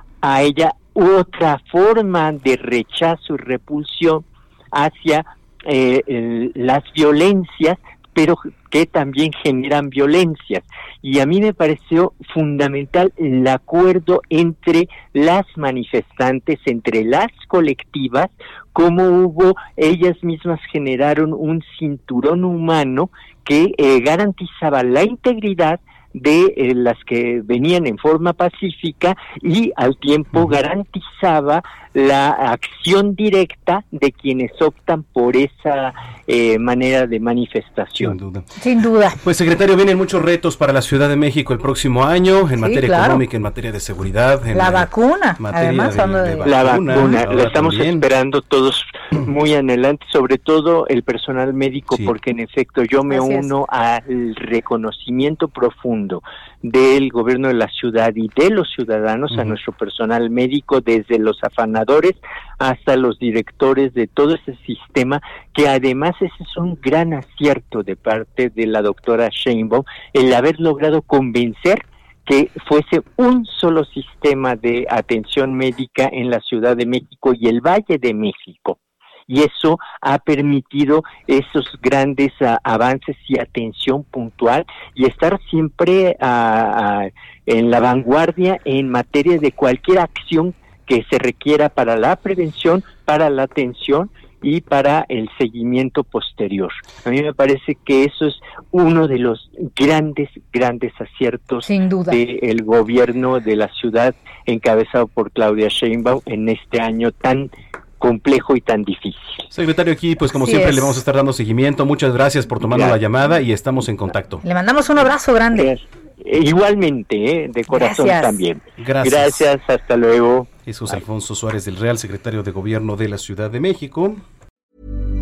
a ella otra forma de rechazo y repulsión hacia eh, las violencias, pero que también generan violencias. Y a mí me pareció fundamental el acuerdo entre las manifestantes, entre las colectivas, como hubo, ellas mismas generaron un cinturón humano que eh, garantizaba la integridad de eh, las que venían en forma pacífica y al tiempo garantizaba la acción directa de quienes optan por esa eh, manera de manifestación. Sin duda. Sin duda. Pues secretario, vienen muchos retos para la Ciudad de México el próximo año en materia económica, en materia de seguridad. En la, vacuna, además. La vacuna, la estamos esperando todos muy adelante, sobre todo el personal médico, porque en efecto yo me uno al reconocimiento profundo del gobierno de la ciudad y de los ciudadanos, a nuestro personal médico, desde los afanadores hasta los directores de todo ese sistema, que además ese es un gran acierto de parte de la doctora Sheinbaum, el haber logrado convencer que fuese un solo sistema de atención médica en la Ciudad de México y el Valle de México y eso ha permitido esos grandes ah, avances y atención puntual y estar siempre ah, ah, en la vanguardia en materia de cualquier acción que se requiera para la prevención, para la atención y para el seguimiento posterior. A mí me parece que eso es uno de los grandes, grandes aciertos del gobierno de la ciudad encabezado por Claudia Sheinbaum en este año tan complejo y tan difícil. Secretario, aquí pues como siempre le vamos a estar dando seguimiento. Muchas gracias por tomarnos la llamada y estamos en contacto. Le mandamos un abrazo grande. Eh, igualmente, ¿eh? de corazón también. Gracias. Gracias, hasta luego. Jesús Alfonso Suárez del Real, secretario de Gobierno de la Ciudad de México.